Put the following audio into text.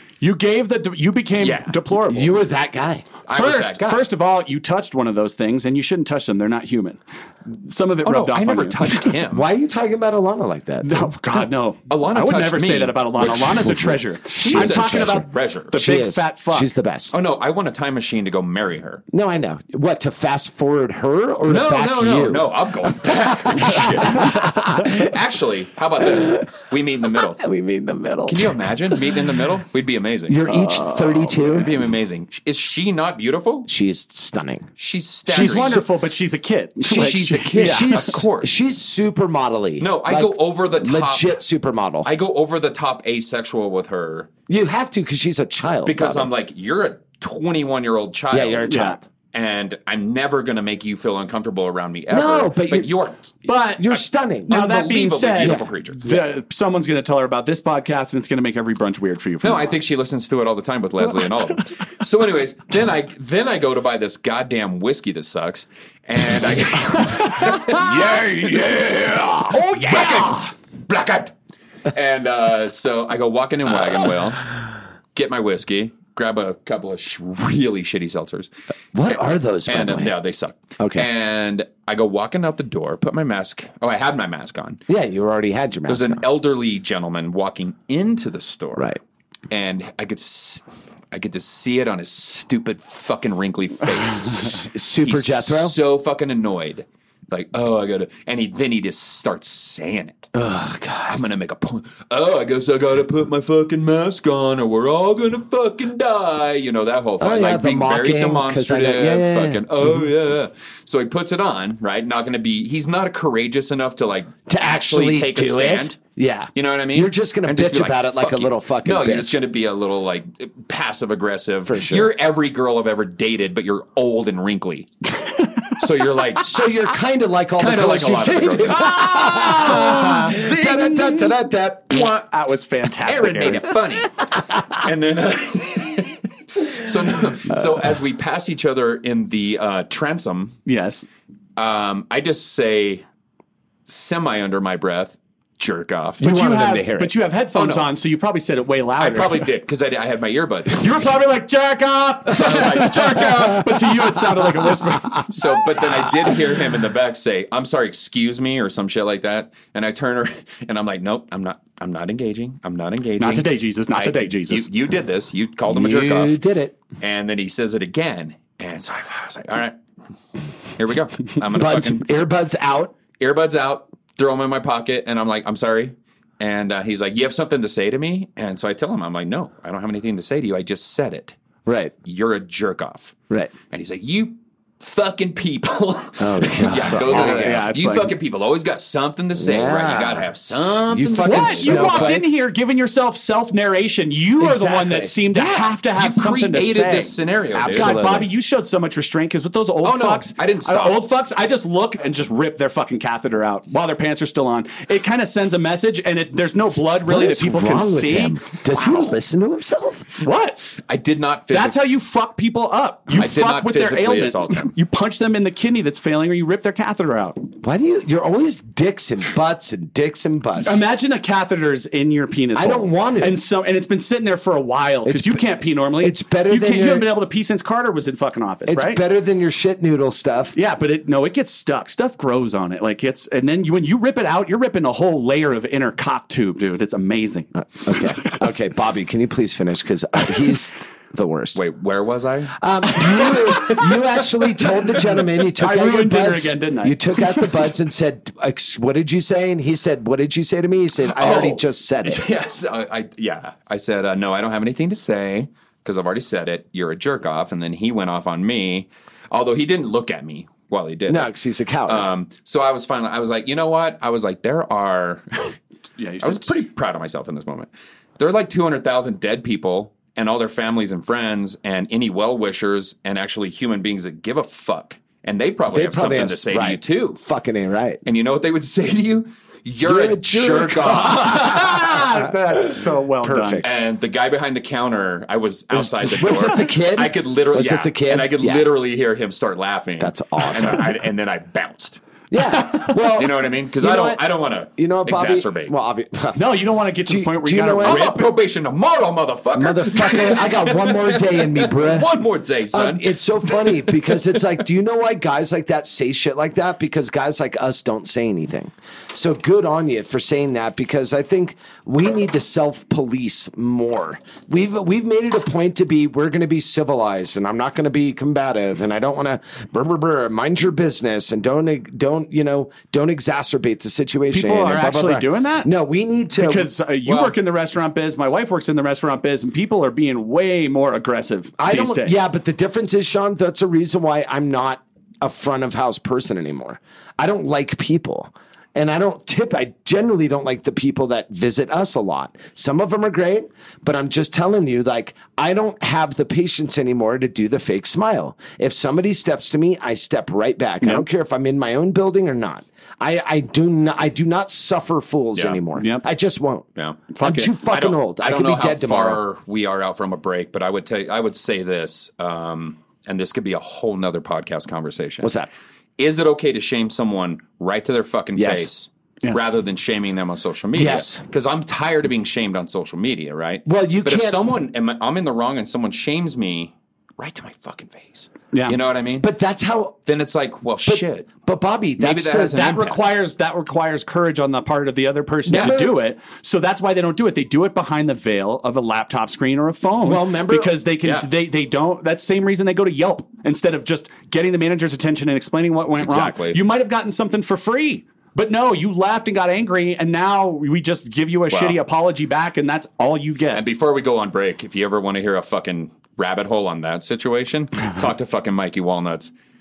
You gave the de- you became Yeah. deplorable. You were that guy. I was that first, guy. first of all, you touched one of those things, and you shouldn't touch them. They're not human. Some of it Oh rubbed no, off I on never you. touched him. Why are you talking about Alana like that? No, Oh, God, no. Alana I would touched never me. say that about Alana. Alana's a treasure. She's I'm a talking treasure. about Treasure. the She big is. fat fuck. She's the best. Oh no, I want a time machine to go marry her. No, I know. What to fast forward her or No, back no, no, you? no. I'm going back. Shit. Actually, how about this? We meet in the middle. We mean the middle. Can you imagine meeting in the middle? We'd be amazing. You're each It'd be 32. amazing. Is she not beautiful? She's stunning. She's staggering. She's wonderful, but she's a kid. She- Like, she's a kid. yeah. She's of course. She's supermodel-y. no, I go over the top. Legit supermodel. I go over the top asexual with her you have to because she's a child. because Bobby. I'm like, you're a 21 year old child. Yeah, you're a child. And I'm never going to make you feel uncomfortable around me ever. No, but but you're- you're But You're stunning. now that being unbelievably said, beautiful creature. the- someone's going to tell her about this podcast, and it's going to make every brunch weird for you. No, I think she listens to it all the time with Leslie and all of them. so, anyways, then I then I go to buy this goddamn whiskey that sucks, and I yeah yeah oh yeah black eyed, and uh, so I go walking in wagon wheel, get my whiskey, grab a couple of sh- really shitty seltzers, What are those? By and the uh, way? no, they suck. Okay. and I go walking out the door, put my mask. Oh, I had my mask on. Yeah, you already had your There was mask. an on. elderly gentleman walking into the store. Right. And I could s- I could just see it on his stupid fucking wrinkly face. Super He's Jethro. So fucking annoyed. Like, oh, I gotta and he then he just starts saying it. oh God. I'm gonna make a point. Oh, I guess I gotta put my fucking mask on, or we're all gonna fucking die. You know that whole thing, Oh, yeah, like the being mocking, very 'cause I know- demonstrative. yeah, yeah, yeah. Mm-hmm. Fucking oh yeah. So he puts it on, right? Not gonna be. He's not courageous enough to like To actually take a do it? stand. Yeah. you know what I mean. You're just gonna And be bitch about it like "Fuck a you." little fucking No, bitch. you're just gonna be a little like passive aggressive. For sure. You're every girl I've ever dated, but you're old and wrinkly. so you're like So you're kind of like all Kinda the Ah, like girls a lot of you've the girls. dated. "Wah." that was fantastic. Aaron made Aaron. it funny. and then, uh, so no, so as we pass each other in the uh, transom, Yes. um, I just say semi under my breath, jerk off. But wanted them have, to hear but it. you have headphones Oh, no. on, so you probably said it way louder. I probably did because I, I had my earbuds. You were probably like jack off. So I was like jack off, but to you it sounded like a whisper. So, but then I did hear him in the back say, "I'm sorry, excuse me," or some shit like that. And I turn her, and I'm like, "Nope, I'm not. I'm not engaging. I'm not engaging. Not today, Jesus. Not I- today, Jesus. You, you did this. You called him a jerk off. You did it. And then he says it again. And so I, I was like, all right, here we go. I'm going to Buds, fucking earbuds out. earbuds out, throw them in my pocket. And I'm like, I'm sorry. And uh, he's like, you have something to say to me? And so I tell him, I'm like, no, I don't have anything to say to you. I just said it. Right. You're a jerk off. Right. And he's like, you fucking people. Oh, God. yeah, it goes on again. Yeah, it's you like- fucking people always got something to say, right? Yeah. You got to have something to fucking say. What? You walked Snowflake. in here giving yourself self narration. You are the one Exactly. that seemed to have to have You something to created say. this scenario, dude. God, Bobby, you showed so much restraint because with those old Oh, no, fucks, I didn't uh, stop. Old fucks, I just look and just rip their fucking catheter out while their pants are still on. It kind of sends a message, and it, there's no blood really that people can see. Does he listen to himself? What? I did not physically. That's how you fuck people up. You I did fuck not with their physically ailments. assault them. You punch them in the kidney that's failing, or you rip their catheter out. Why do you? You're always dicks and butts and dicks and butts. Imagine a catheter's in your penis. I hole. don't want it. And so, and it's been sitting there for a while It's because you be- can't pee normally. it's better You, than can't, you your- haven't been able to pee since Carter was in fucking office, it's right? better than your shit noodle stuff. Yeah, but it no, it gets stuck. Stuff grows on it, like it's, and then you, when you rip it out, you're ripping a whole layer of inner cock tube, dude. It's amazing. Uh, Okay. Okay, Bobby, can you please finish? Because he's the worst. Wait, where was I? Um, you, you actually told the gentleman you took I out your ruined dinner buds, again, didn't I? You took out the buds and said, "Ex- "What did you say?" And he said, "What did you say to me?" He said, "I already Oh. just said it." yes, I, I yeah. I said uh, no. I don't have anything to say because I've already said it. You're a jerk off, and then he went off on me. Although he didn't look at me while he did. No, it. because he's a coward. Um. So I was finally. I was like, you know what? I was like, there are. Yeah, you I was pretty proud of myself in this moment. There are like two hundred thousand dead people. And all their families and friends, and any well wishers, and actually human beings that give a fuck and they probably have something to say right. to you too. Fucking ain't right. And you know what they would say to you? You're, You're a, a jerk jerk off. That's so well Perfect. and the guy behind the counter, I was outside the was door. it the kid? I could literally, Was it yeah, the kid? And I could Yeah. literally hear him start laughing. That's awesome. And, I, and then I bounced. Yeah. Well, You know what I mean? Because You I know don't, what? I don't want to, You know, what, Bobby. exacerbate. Well, obvi- No, you don't want to get to Do- the point where do you, got you to know what? I'm rip. on probation tomorrow, motherfucker. motherfucker, I got one more day in me, bruh. One more day, son. Um, it's so funny because it's like, do you know why guys like that say shit like that? Because guys like us don't say anything. So good on you for saying that because I think we need to self police more. We've we've made it a point to be we're going to be civilized and I'm not going to be combative and I don't want to brr, brr, brr, mind your business and don't don't you know don't exacerbate the situation. People are and actually doing that? No, we need to because uh, you Well- work in the restaurant biz, my wife works in the restaurant biz, and people are being way more aggressive I these don't. days. Yeah, but the difference is, Sean. That's a reason why I'm not a front of house person anymore. I don't like people, and I don't tip. I generally don't like the people that visit us a lot. Some of them are great, but I'm just telling you, like, I don't have the patience anymore to do the fake smile. If somebody steps to me, I step right back. I don't care if I'm in my own building or not. I, I do not I do not suffer fools Yeah. anymore. Yep. I just won't. Yeah. I'm Fuck it. too I fucking don't- old. I, I don't could know be how dead tomorrow. far we are out from a break, but I would tell you, I would say this, um, and this could be a whole nother podcast conversation. What's that? Is it okay to shame someone right to their fucking Yes. face Yes. rather than shaming them on social media? Yes. Because I'm tired of being shamed on social media, right? Well, you But if can't- someone, am I, I'm in the wrong and someone shames me right to my fucking face. Yeah. You know what I mean? But that's how then it's like, well, shit. But Bobby, that's that the, has an that impact. requires that requires courage on the part of the other person Yeah. to do it. So that's why they don't do it. They do it behind the veil of a laptop screen or a phone. Well, remember- because they can Yeah. they they don't. That's the same reason they go to Yelp instead of just getting the manager's attention and explaining what went Exactly. wrong. You might have gotten something for free. But no, you laughed and got angry, and now we just give you a shitty apology back, and that's all you get. And before we go on break, if you ever want to hear a fucking rabbit hole on that situation, talk to fucking Mikey Walnuts.